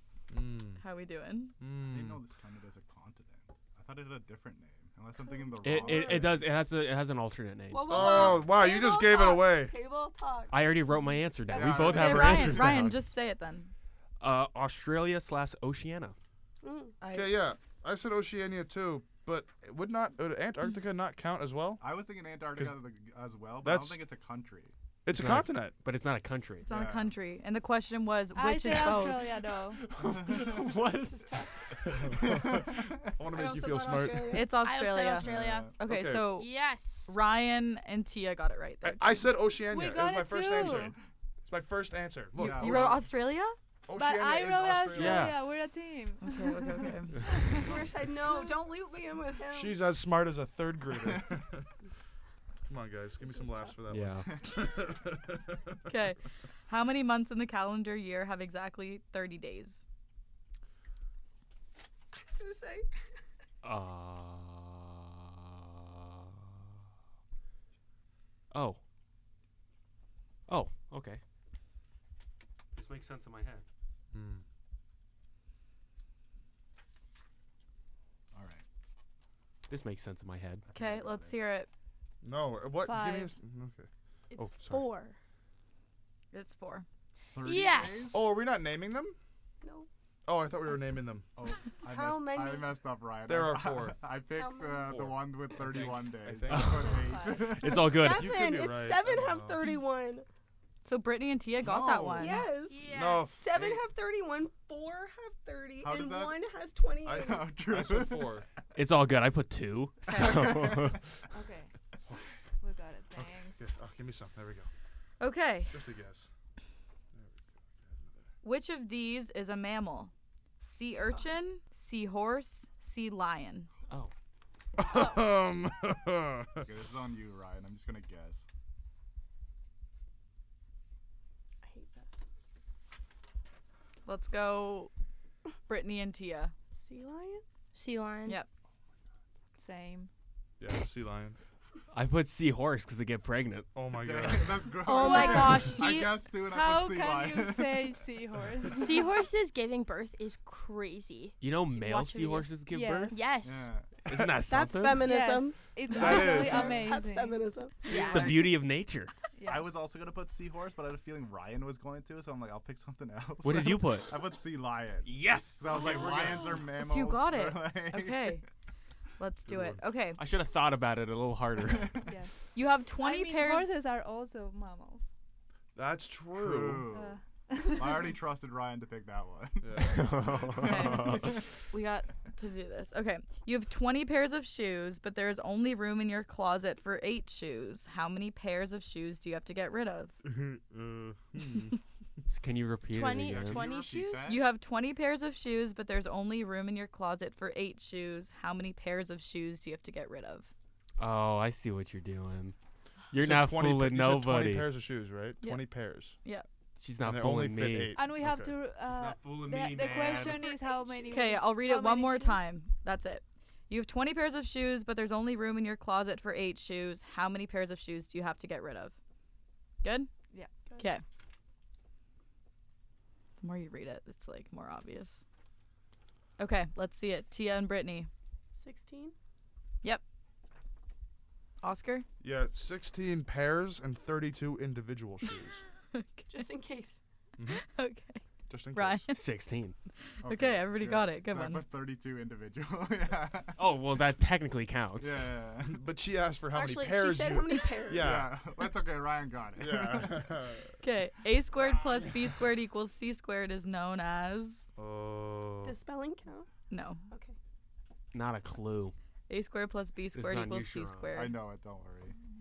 Mm. how we doing? I Mm. didn't know this counted as a continent. I thought it had a different name. Unless I'm thinking the It, wrong. it, it thing. does. It has a, it has an alternate name. Whoa, whoa, whoa. Oh wow! You just Table gave it talk. away. Table talk. I already wrote my answer down. We Yeah. both have Okay, our Ryan, answers Ryan, down. just say it then. uh, Australia slash Oceania. Mm. I, Okay. Yeah. I said Oceania too, but would not uh, Antarctica not count as well? I was thinking Antarctica as well, but I don't that's- think it's a country. It's a Right. continent. But it's not a country. It's not Yeah. a country. And the question was, which I is say both? Australia though. what? I want to I make you feel also thought smart. Australia. It's I Australia. also said Australia. Uh, Okay, Okay. so Yes. Ryan and Tia got it right I, there. I James. said Oceania. We it was got my it first too. answer. It's my first answer. Look, Yeah. you Ocean- wrote Australia. Oh, Oceania But I is wrote Australia. Australia. We're a team. Okay, okay, okay. Laura said, No, don't loop me in with him. She's as smart as a third grader. Come on, guys, give me some laughs for that Yeah. okay. How many months in the calendar year have exactly 30 days? I was going to say, Uh, oh. Oh, okay. This makes sense in my head. one. All right. This makes sense in my head. Okay, let's hear it. No, uh, what? Give me Five. a s- okay. It's Oh, sorry. four. It's four. 30 Yes. Oh, are we not naming them? No. Oh, I thought we were naming them. Oh, I How messed, I many- messed up, Ryan. There I- are four. I picked many? uh, the Four. one with 31 days. think. I put eight. It's all good. You Seven. could be right. it's I seven don't have know. 31. So Brittany and Tia got No. that one. Yes. No. Seven Hey. have 31, four have 30, How does and that- one has 28. I- How I true. said four. It's all good. I put two. So Okay. We got it. Thanks. Yeah, oh, give me some. There we go. Okay. Just a guess. Which of these is a mammal? Sea urchin, sea horse, sea lion. Oh. Um, Okay, this is on you, Ryan. I'm just gonna guess. I hate this. Let's go, Brittany and Tia. Sea lion? Sea lion. Yep. Same. Yeah, sea lion. I put seahorse because they get pregnant. Oh my Dang, god. that's gross. Oh my gosh, I see- guessed too, and I How put sea can you lion. say seahorse? Seahorses giving birth is crazy. You know, See, male watch the video. seahorses give Yes. birth. Yes. Yeah. Isn't that That's something? feminism. Yes, it's That actually is. amazing. That's feminism. Yeah. The beauty of nature. Yeah. I was also gonna put seahorse, but I had a feeling Ryan was going to, so I'm like, I'll pick something else. What did you put? I put sea lion. Yes. So I was like, lions are mammals. you got or it. like- Okay. Let's do it. Okay. I should have thought about it a little harder. Yes. You have I 20 mean, pairs. Horses are also mammals. That's true. True. Uh, I already trusted Ryan to pick that one. Yeah. We got to do this. Okay. You have 20 pairs of shoes, but there is only room in your closet for eight shoes. How many pairs of shoes do you have to get rid of? Uh, hmm. Can you repeat 20 it again? 20 Can you repeat shoes? that? You have 20 pairs of shoes, but there's only room in your closet for eight shoes. How many pairs of shoes do you have to get rid of? Oh, I see what you're doing. You're You said not 20 pa- fooling you said Twenty nobody. pairs of shoes, right? Yeah. Twenty pairs. She's not and they fooling only fit me. eight. and we have Okay. to. Uh, fooling the, the question is how many. Okay, I'll read how it one many more shoes? time. That's it. You have 20 pairs of shoes, but there's only room in your closet for eight shoes. How many pairs of shoes do you have to get rid of? Good? Yeah. Good. Okay. The more you read it, it's like more obvious. Okay, let's see it. Tia and Brittany. 16? Oscar? Yeah, sixteen pairs and thirty-two individual shoes. Just in case. Okay. Just in Ryan. case. 16. Okay, everybody good. got it. Good so one. I put 32 individual. yeah. Oh, well, that technically counts. Yeah. But she asked for how Actually, many pairs. she said you- how many pairs. Yeah. yeah. That's okay. Ryan got it. Yeah. Okay, a squared plus b squared equals c squared is known as. Oh. Does spelling count? No. Okay. Not a clue. A squared plus b is squared on you, equals c Sharon. I squared. know it. Don't worry.